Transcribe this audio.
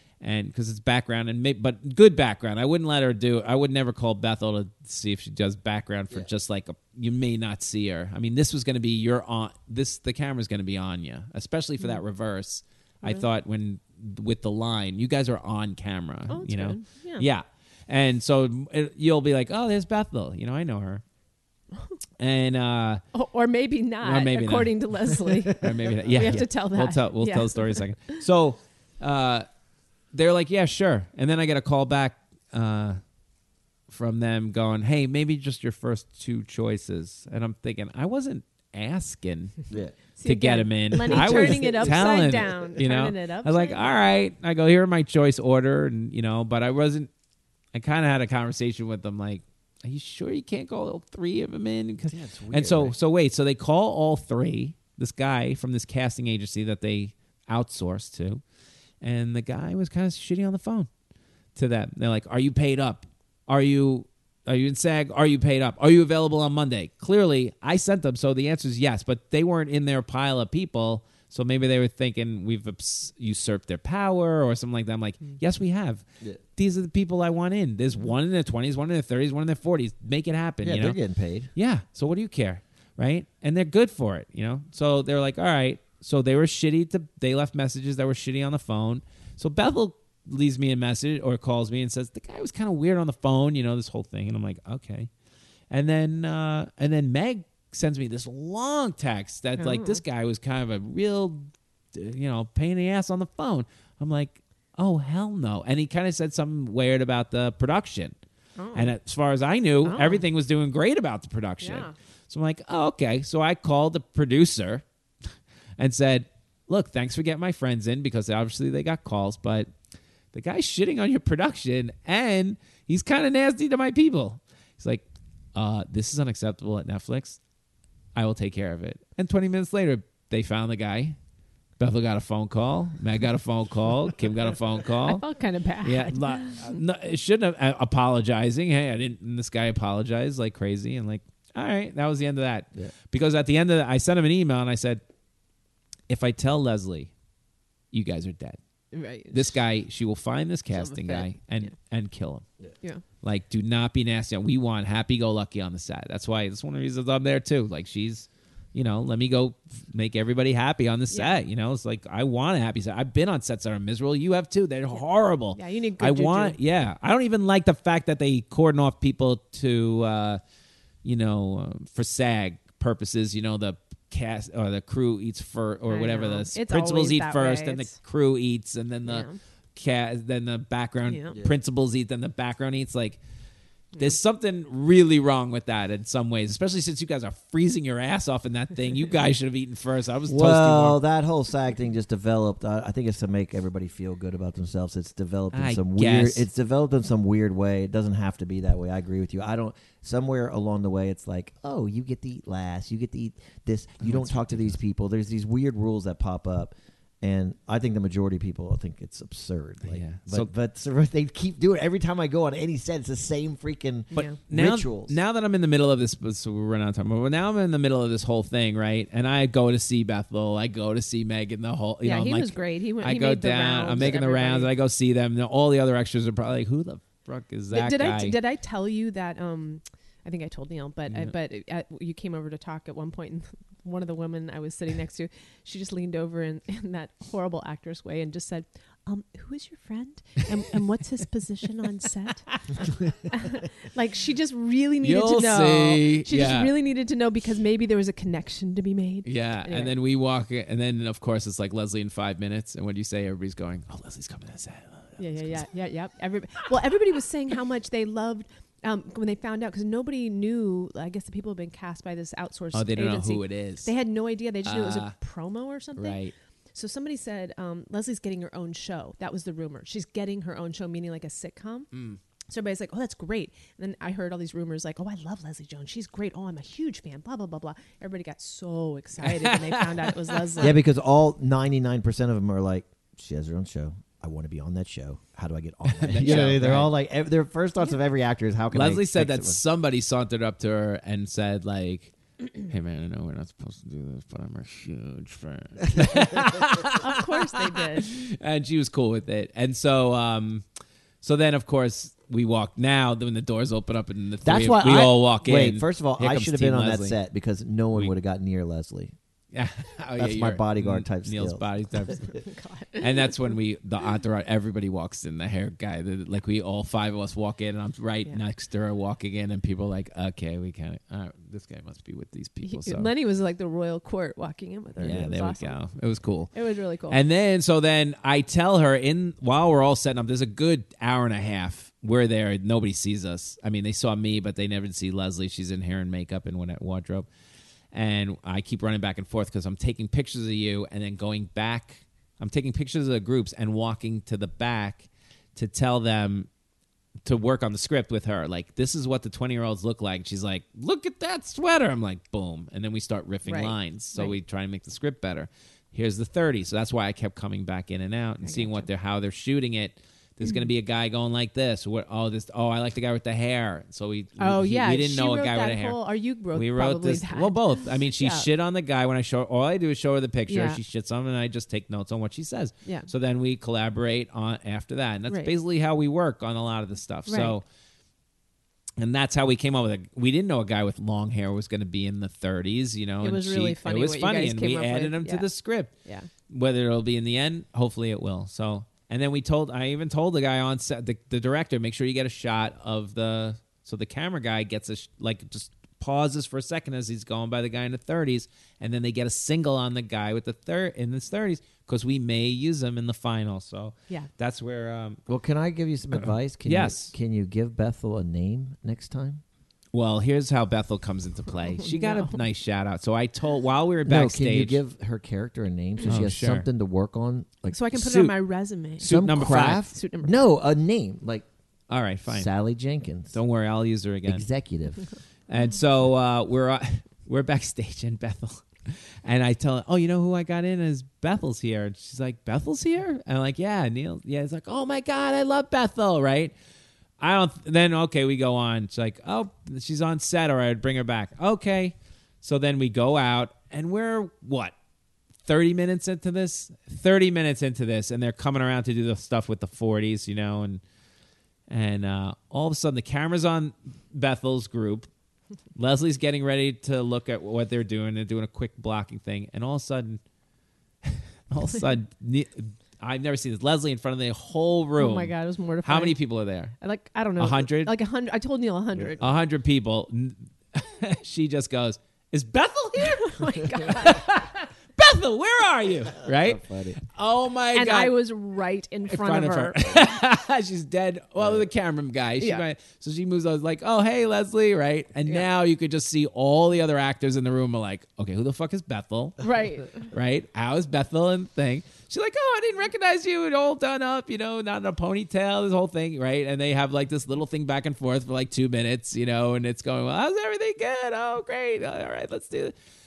And because it's background and may, but good background, I wouldn't let her do. I would never call Bethel to see if she does background for just like a, you may not see her. I mean, this was going to be your on this. The camera's going to be on you, especially for that Mm-hmm. reverse. I thought when with the line, you guys are on camera. Oh, that's you know, good. Yeah. yeah. And so it, you'll be like, oh, there's Bethel. You know, I know her. And uh, Or, or maybe not, Or maybe not. according to Leslie. or maybe not. yeah, We have yeah. to tell We'll that. tell we'll Yeah. tell the story in a second. So uh, they're like, yeah, sure. And then I get a call back uh, from them going, hey, maybe just your first two choices. And I'm thinking, I wasn't asking Yeah. See, to get again, him in. Lenny I was turning it upside telling- down, You know, turning it I was like, upside all right. I go, here are my choice order, and you know, but I wasn't. I kind of had a conversation with them, like, are you sure you can't call all three of them in? 'Cause- Yeah, it's and weird, so, right? so wait, so they call all three. This guy from this casting agency that they outsourced to, and the guy was kind of shitty on the phone to them. They're like, "Are you paid up? Are you are you in SAG? Are you paid up? Are you available on Monday?" Clearly, I sent them, so the answer is yes. But they weren't in their pile of people, so maybe they were thinking we've ups- usurped their power or something like that. I'm like, yes, we have. Mm. Yeah. These are the people I want in. There's one in their twenties, one in their thirties, one in their forties. Make it happen. Yeah, you know? they're getting paid. Yeah. So what do you care? Right? And they're good for it, you know? So they're like, all right. So they were shitty to they left messages that were shitty on the phone. So Bethel leaves me a message or calls me and says, The guy was kind of weird on the phone, you know, this whole thing. And I'm like, okay. And then uh and then Meg sends me this long text that like this guy was kind of a real uh, you know, pain in the ass on the phone. I'm like, oh hell no. And he kind of said something weird about the production. And as far as I knew, Oh. everything was doing great about the production. Yeah. So I'm like, oh, okay. So I called the producer and said, look, thanks for getting my friends in because obviously they got calls, but the guy's shitting on your production and he's kind of nasty to my people. He's like, uh, this is unacceptable at Netflix. I will take care of it. And 20 minutes later, they found the guy. Bethel got a phone call. Matt got a phone call. Kim got a phone I call. felt kind of bad. Yeah, not, no, it shouldn't have uh, apologizing. Hey, I didn't. And this guy apologized like crazy, and like, all right, that was the end of that. Yeah. Because at the end of that, I sent him an email and I said, if I tell Leslie, you guys are dead. Right. This guy, she will find this casting fit. guy and and kill him. Yeah. Like, do not be nasty. We want happy go lucky on the set. That's why that's one of the reasons I'm there too. Like, she's, you know, let me go f- make everybody happy on the Yeah. set. You know, it's like I want a happy set. I've been on sets that are miserable. You have too. They're horrible. Yeah, you need good I juju. want. Yeah, I don't even like the fact that they cordon off people to, uh, you know, uh, for SAG purposes. You know, the cast or the crew eats first or I whatever know. the It's principals always eat that first, way. then the It's- crew eats, and then the Yeah. cast, then the background Yeah. Yeah. principals eat, then the background eats. Like, There's something really wrong with that in some ways, especially since you guys are freezing your ass off in that thing. You guys should have eaten first. I was toasty Well, warm. that whole SAG thing just developed. uh, I, I think it's to make everybody feel good about themselves. It's developed in I some guess. weird. It's developed in some weird way. It doesn't have to be that way. I agree with you. I don't. Somewhere along the way, it's like, oh, you get to eat last. You get to eat this. You don't talk to these people. There's these weird rules that pop up. And I think the majority of people think it's absurd. Like, Yeah. But, So- but so they keep doing it. Every time I go on any set, it's the same freaking Yeah. now, rituals. Now that I'm in the middle of this, so we're running out of time. But now I'm in the middle of this whole thing, right? And I go to see Beth Lowell. I go to see Megan. The whole, you Yeah, know, I'm he like, was great. He went- I he go made the down. I'm rounds, making the rounds. And everybody. I go see them. And all the other extras are probably like, who the fuck is that did guy? I did I tell you that? Um, I think I told Neil, but I, but at, you came over to talk at one point, and one of the women I was sitting next to, she just leaned over in, in that horrible actress way and just said, "Um, who is your friend, and, and what's his position on set?" like she just really needed You'll to know. see. She Yeah. just really needed to know because maybe there was a connection to be made. yeah, Anyway. and then we walk, in- and then of course it's like Leslie in five minutes, and what do you say? Everybody's going, "Oh, Leslie's coming to set." Yeah, yeah, yeah, yeah, yeah. Everybody, well, everybody was saying how much they loved um, when they found out because nobody knew. I guess the people have been cast by this outsourced. Oh, they don't agency. know who it is. They had no idea. They just knew it was Ah. a promo or something. right. So somebody said um, Leslie's getting her own show. That was the rumor. She's getting her own show, meaning like a sitcom. Hmm. So everybody's like, "Oh, that's great." And then I heard all these rumors like, "Oh, I love Leslie Jones. She's great. Oh, I'm a huge fan." Blah blah blah blah. Everybody got so excited when they found out it was Leslie. Yeah, because all ninety nine percent of them are like, she has her own show. I want to be on that show. How do I get on that show? You know, show, they're right. all like, ev- their first thoughts of every actor is how can I Leslie said fix it that with- somebody sauntered up to her and said like, "Hey man, I know we're not supposed to do this, but I'm a huge fan." of course they did. and she was cool with it. And so, um, so then of course we walk now when the doors open up and the three That's of- why we I, all walk wait, in. first of all, Here I comes should have Team been on Leslie. that set because no one We- would have got near Leslie. Yeah. Oh, That's yeah, my you're- bodyguard N- type Neil's skills. body type. and that's when we the entourage. Everybody walks in. The hair guy. The, like we all five of us walk in, and I'm right Yeah. next to her walking in, and people are like, okay, we kind of uh, this guy must be with these people. He- So Lenny was like the royal court walking in with her. yeah, it was there awesome. we go. It was cool. It was really cool. And then so then I tell her in while we're all setting up, there's a good hour and a half. We're there, nobody sees us. I mean, they saw me, but they never see Leslie. She's in hair and makeup and one at wardrobe. And I keep running back and forth because I'm taking pictures of you and then going back. I'm taking pictures of the groups and walking to the back to tell them to work on the script with her. Like, this is what the 20 year olds look like. She's like, look at that sweater. I'm like, boom. And then we start riffing Right. lines. So Right. we try and make the script better. Here's the 30. So that's why I kept coming back in and out and seeing what they're, how they're shooting it. There's going to be a guy going like this. What? Oh, this. Oh, I like the guy with the hair. So we. Oh, we, yeah, We didn't she know a wrote guy with that a hair. whole- or you wrote We wrote probably this. that. Well, both. I mean, she Yeah. shit on the guy when I show. All I do is show her the picture. Yeah. She shits on, him, and I just take notes on what she says. Yeah. So then we collaborate on after that, and that's Right. basically how we work on a lot of the stuff. So Right. and that's how we came up with it. We didn't know a guy with long hair was going to be in the 30s, you know. It and was really she- funny It was what you funny, guys and came we up added with. him to Yeah. the script. Yeah. Whether it'll be in the end, hopefully it will. So, and then we told, I even told the guy on set, the, the director, make sure you get a shot of the, so the camera guy gets a, sh- like, just pauses for a second as he's going by the guy in the 30s, and then they get a single on the guy with the third in his 30s because we may use him in the final. So, Yeah. that's where, um, Well, can I give you some advice? Can Yes. You, can you give Bethel a name next time? Well, here's how Bethel comes into play. She got a nice shout out. So I told while we were No, can you backstage, give her character a name so Oh, she has sure. something to work on? Like so I can put it Suit. on my resume. Suit some number five. craft? Suit number No, a name like all right, fine. Sally Jenkins, Don't worry, I'll use her again. executive. And so uh, we're uh, we're backstage in Bethel, and I tell her, "Oh, you know who I got in is Bethel's here." And she's like, "Bethel's here?" And I'm like, "Yeah, Neil." Yeah, it's like, "Oh my god, I love Bethel!" Right? I don't. Then okay, we go on. She's like, "Oh, she's on set, or I'd bring her back." Okay, so then we go out, and we're what 30 minutes into this 30 minutes into this and they're coming around to do the stuff with the 40s you know and and uh, all of a sudden the camera's on bethel's group leslie's getting ready to look at what they're doing they're doing a quick blocking thing and all of a sudden all of a sudden Ne- i've never seen this leslie in front of the whole room Oh my god, it was mortifying. how many people are there I Like I don't know, A hundred? Like a hundred. I told Neil a hundred. a hundred people she just goes is bethel here Oh my god, Ethel, where are you? Right? funny. Oh my and god! I was right in front, of, her. She's dead. Well, the cameraman guy. She Yeah. might- so she moves. I was like, "Oh, hey, Leslie!" Right, and now you could just see all the other actors in the room are like, "Okay, who the fuck is Bethel?" right. right? I was Bethel and thing. She's like, oh, I didn't recognize you. It all done up, you know, not in a ponytail, this whole thing, right? And they have like this little thing back and forth for like two minutes, you know, and it's going, well, how's everything good? Oh, great. All right, let's do it.